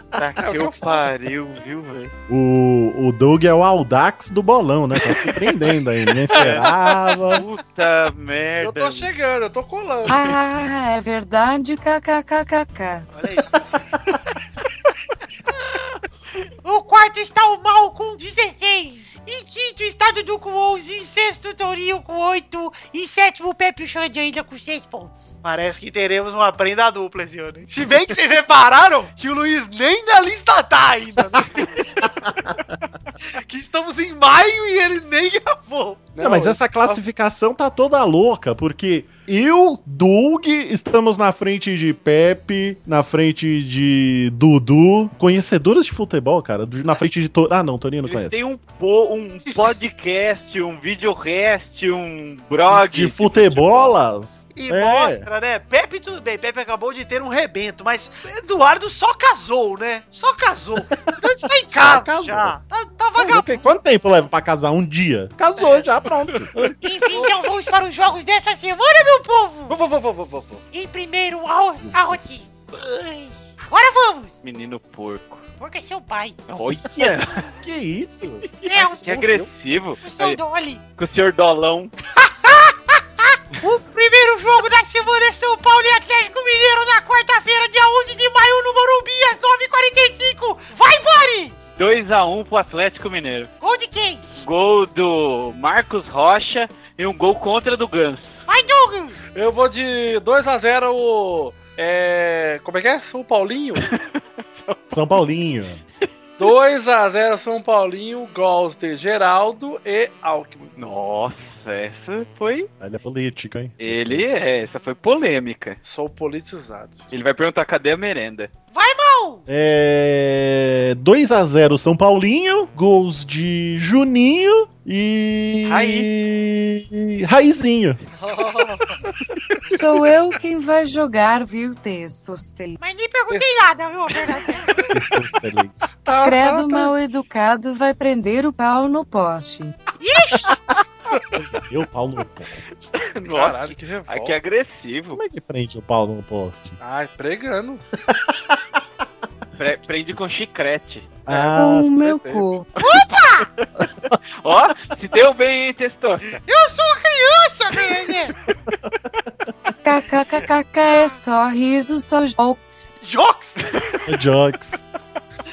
Tá É o que que eu eu faço. pariu, viu, velho? O, o Doug é o Aldax do bolão, né? Tá surpreendendo aí, ninguém esperava. Puta merda. Eu tô chegando, eu tô colando. Ah, é verdade, kkkk. O quarto está o Mal com 16. Em quinto está Dudu com 11. Em sexto, Torinho com 8. Em sétimo, Pepe Xande ainda com 6 pontos. Parece que teremos uma prenda dupla esse ano. hein? Se bem que vocês repararam que o Luiz nem na lista tá ainda. né? que estamos em maio e ele nem gravou. Não, mas é- essa classificação tá toda louca, porque eu, Doug, estamos na frente de Pepe, na frente de Dudu, conhecedores de futebol, cara, do- na frente de... To... Ah, não, Torinho não Ele conhece. tem um, po- um podcast, um videocast, um blog. De futebolas? E É. mostra, né? Pepe, tudo bem. Pepe acabou de ter um rebento, mas Eduardo só casou, né? Só casou. Então está em casa casou. é. já. Tá, tá Pô, ok, Quanto tempo leva pra casar? Um dia? Casou já, pronto. Enfim, então vamos para os jogos dessa semana, meu povo. Em primeiro, a Roti. Agora vamos. Menino porco. Porque é seu pai. é um Olha! que isso? É, o que agressivo. é O seu Aí, Dolly. Com o senhor Dolão. O primeiro jogo da semana é São Paulo e Atlético Mineiro na quarta-feira, dia 11 de maio, no Morumbi, às 9h45. Vai, Boris! 2x1 pro Atlético Mineiro. Gol de quem? Gol do Marcos Rocha e um gol contra do Ganso. Vai, Douglas! Eu vou de 2x0 o. É. Como é que é? São Paulinho? São Paulinho. 2x0 São Paulinho, gols de Geraldo e Alckmin. Nossa, essa foi. Ele é político, hein? Ele é, essa foi polêmica. Sou politizado. Ele vai perguntar cadê a merenda. Vai, mal! É... 2x0 São Paulinho, gols de Juninho e... Raiz. Raizinho. Sou eu quem vai jogar, viu, textos tem. Mas nem perguntei nada, viu, Fernando? Tá, Credo mal educado vai prender o pau no poste. Eu, pau no poste. Caralho, que revolta. Ai, que agressivo. Como é que prende o pau no poste? Ai, pregando. Pre- prende com chiclete. Ah, Com o meu cu. Ó, se deu bem, hein, testosta. Eu sou criança, Fernando! KKKKK é só riso, só jokes. Jokes? Ah, Jokes.